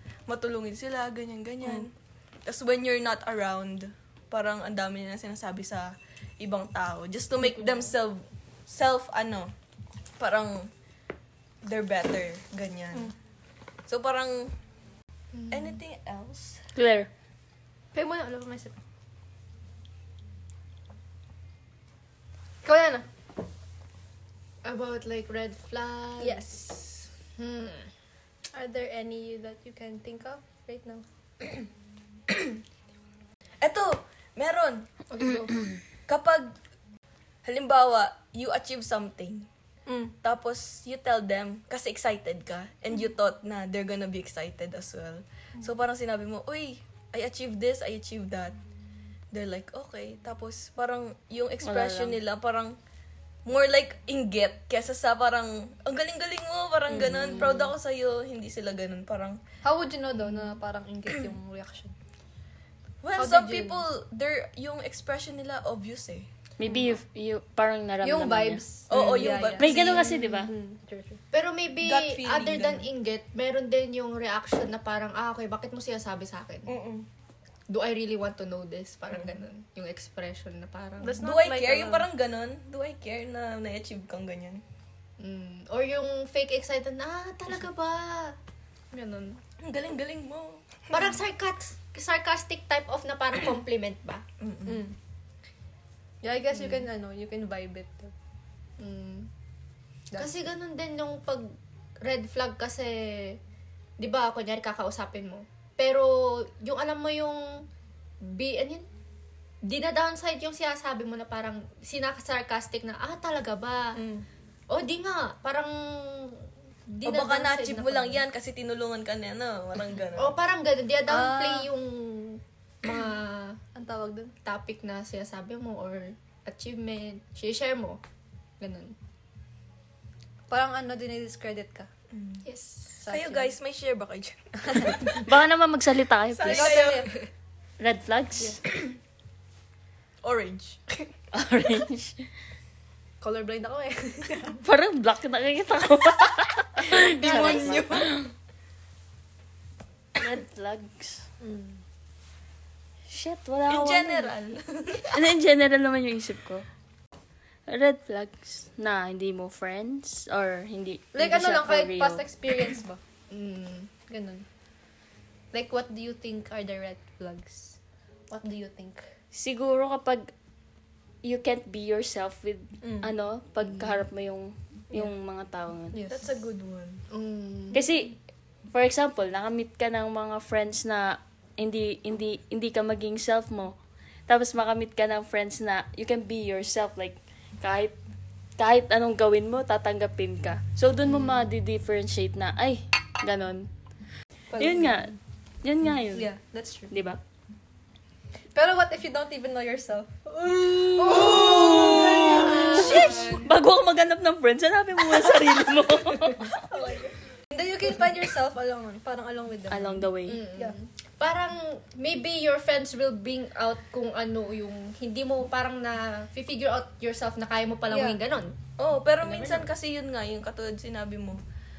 matulungin sila, ganyan-ganyan. Tapos when you're not around, parang ang dami nila sinasabi sa ibang tao. Just to make themselves, self, ano, parang they're better, ganyan. So parang, anything else? Claire. Kaya mo na, wala pa may isip. Ikaw na na. About like red flags. Yes. Hmm. Are there any that you can think of right now? Eto, meron. Okay, go. kapag halimbawa you achieve something Mm. tapos you tell them kasi excited ka Mm. and you thought na they're gonna be excited as well so parang sinabi mo uy I achieved this I achieved that they're like okay tapos parang yung expression lang. nila parang more like inggit kesa sa parang ang galing-galing mo parang Mm. ganun proud ako sa hindi sila ganun parang How would you know though na parang inggit yung reaction? How well did some you- people their yung expression nila obvious eh Maybe you, you parang naramdaman yung niya. vibes. oo Mm, yung yeah, but yeah. May ganun kasi, di ba? Mm, true, true. Pero maybe, Gut feeling, other than ganun. inggit, meron din yung reaction na parang, ah, okay, bakit mo siya sabi sa akin? Do I really want to know this? Parang ganun. Yung expression na parang... That's Do not I like care? ano. Yung parang ganun. Do I care na na-achieve kang ganyan? Mm. Or yung fake excited na, ah, talaga ba? Ganun. Ang galing-galing mo. Parang sarcas- sarcastic type of na parang compliment ba? Mm. Yeah, I guess you Mm. can ano, you can vibe it. Mm. That's- Kasi ganun din yung pag red flag kasi, di ba, kunyari kakausapin mo. Pero yung alam mo yung, be, ano yun? Di na downside yung sinasabi mo na parang sinaka-sarcastic na, ah, talaga ba? O di nga, parang, di Mm. o baka downside Oh, na-achieve mo lang parang- yan kasi tinulungan ka niya, no? Parang ganun. O parang ganun, di na downplay Ah. yung mga Ang tawag dun? topic na sinasabi mo or achievement, share mo. Ganun. Parang ano, dinidiscredit ka. Yes. Sa Kayo achievement. guys, may share ba kayo dyan? Baka naman magsalita kayo, Sorry please. Ikaw, kayo. Belle. Red flags? Orange. Orange. Colorblind ako eh. Parang black na nakikita ko. Demonyo. Red flags. Shit, wala In akong- general. Ano in general naman yung isip ko? Red flags na hindi mo friends or hindi like hindi ano siya lang, for kahit real. past experience ba? Mm. Ganun. Like, what do you think are the red flags? What do you think? Siguro kapag you can't be yourself with Mm. ano, pagkaharap mo yung yung mga tao nga. Yes. That's a good one. Mm. Kasi for example, nakamit ka ng mga friends na hindi hindi hindi ka maging self mo. Tapos makamit ka ng friends na you can be yourself like kahit kahit anong gawin mo, tatanggapin ka. So doon mo ma-differentiate na ay ganon. Yun nga. Yun nga yun. Yeah, that's true. Di ba? Pero what if you don't even know yourself? Bago ako maghanap ng friends, hanapin mo muna sarili mo. And then you can find yourself along, parang along with them. Along the way. Yeah. Mm. parang maybe your friends will bring out kung ano yung hindi mo parang na figure out yourself na kaya mo palang Yeah. maging ganon. Oh, pero minsan kasi yun nga, yung katulad sinabi mo,